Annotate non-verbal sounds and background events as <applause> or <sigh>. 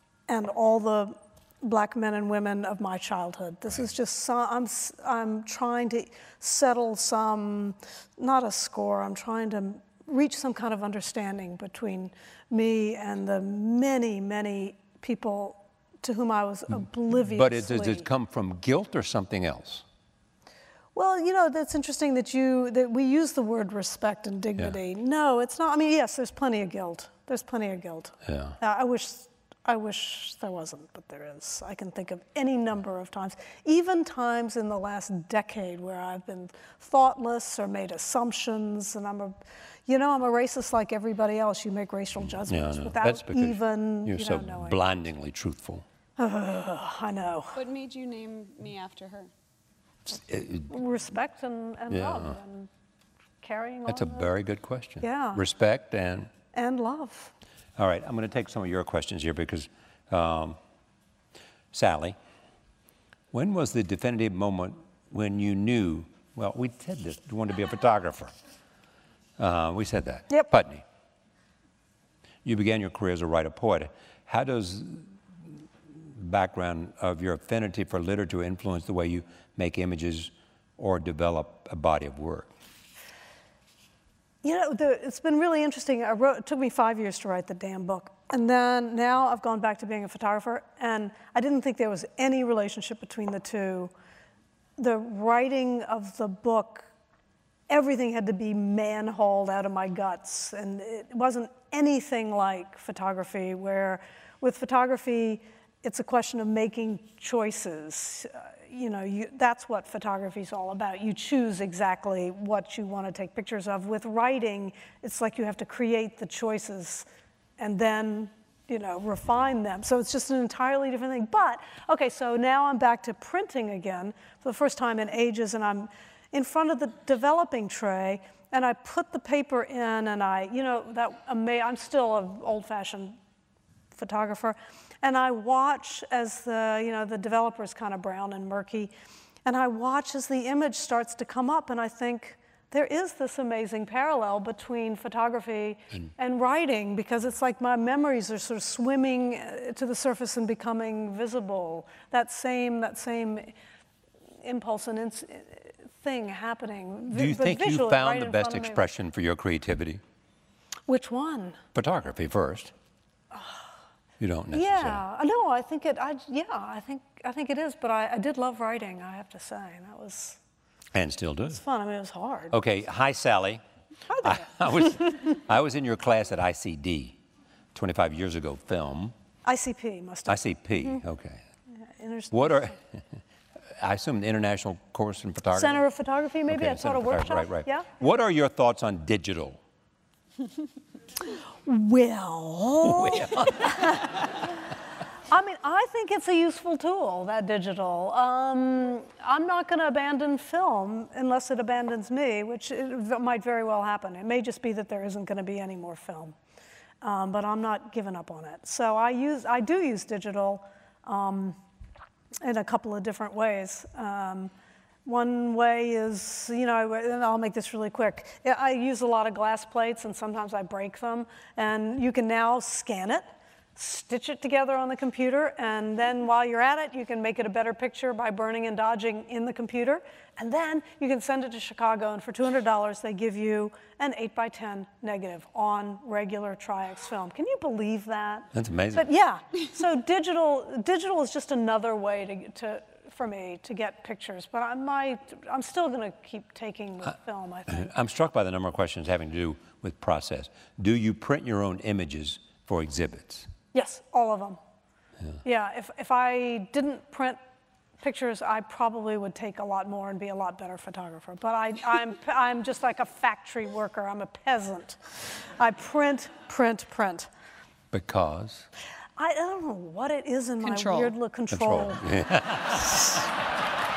and all the black men and women of my childhood. This is just some, I'm s- I'm trying to settle some, not a score. I'm trying to reach some kind of understanding between me and the many, many people to whom I was oblivious. Hmm. But it, does it come from guilt or something else? Well, you know, that's interesting that you that we use the word respect and dignity. No, it's not. I mean, yes, there's plenty of guilt. There's plenty of guilt. Yeah. Uh, I wish I wish there wasn't, but there is. I can think of any number of times, even times in the last decade where I've been thoughtless or made assumptions and I'm a you know, I'm a racist like everybody else. You make racial Mm. Yeah, I judgments know. That's without because even you're you so know, knowing. blindingly truthful. I know. what made you name me after her Respect and, and Yeah. love and carrying That's a on the- very good question. Yeah. Respect and and love. All right, I'm going to take some of your questions here because, um, Sally, when was the definitive moment when you knew, well, we said this, you wanted to be a photographer? Uh, we said that. Yep. Putney. You began your career as a writer poet. How does background of your affinity for literature influence the way you make images or develop a body of work? You know, the, it's been really interesting. I wrote, it took me five years to write the damn book. And then now I've gone back to being a photographer, and I didn't think there was any relationship between the two. The writing of the book, everything had to be man hauled out of my guts, and it wasn't anything like photography, where with photography, it's a question of making choices. Uh, you know, you, that's what photography is all about. You choose exactly what you want to take pictures of. With writing, it's like you have to create the choices and then, you know, refine them. So it's just an entirely different thing. But, okay, so now I'm back to printing again for the first time in ages, and I'm in front of the developing tray. And I put the paper in, and I, you know, that ama- I'm still an old-fashioned photographer, and I watch as the you know the developer's kind of brown and murky, and I watch as the image starts to come up, and I think there is this amazing parallel between photography and writing because it's like my memories are sort of swimming uh, to the surface and becoming visible. That same that same impulse and ins- uh, thing happening. Do vi- you but think you visually, right found the in best front of me. expression for your creativity? Which one? Photography first. You don't necessarily. Yeah, no, I think it. I yeah, I think I think it is. But I, I did love writing. I have to say that was And still do. it's fun. I mean, it was hard. Okay, hi Sally. Hi there. I <laughs> was, I was in your class at ICD 25 years ago, film. ICP must have. ICP, Mm-hmm. okay. Inter- What are, I assume the International Course in Photography? Center of Photography? Maybe Okay, I Center taught a of workshop. Photography, Right, right. Yeah. What are your thoughts on digital? Well, I mean, I think it's a useful tool, that digital. Um, I'm not going to abandon film unless it abandons me, which it v- might very well happen. It may just be that there isn't going to be any more film, um, but I'm not giving up on it. So I use, I do use digital um, in a couple of different ways. Um, one way is, you know, I- and I'll make this really quick. Yeah, I use a lot of glass plates and sometimes I break them. And you can now scan it, stitch it together on the computer, and then while you're at it, you can make it a better picture by burning and dodging in the computer. And then you can send it to Chicago, and for $200, they give you an 8x10 negative on regular Triax film. Can you believe that? <laughs> That's amazing. But yeah, so digital digital is just another way to, to for me to get pictures. But I might I'm still gonna keep taking the film. I think I'm struck by the number of questions having to do with process. Do you print your own images for exhibits? yes, all of them. Yeah. if if I didn't print pictures, I probably would take a lot more and be a lot better photographer. But I I'm I'm just like a factory worker. I'm a peasant. I print print print. Because? I don't know what it is in Control. my weird look Control.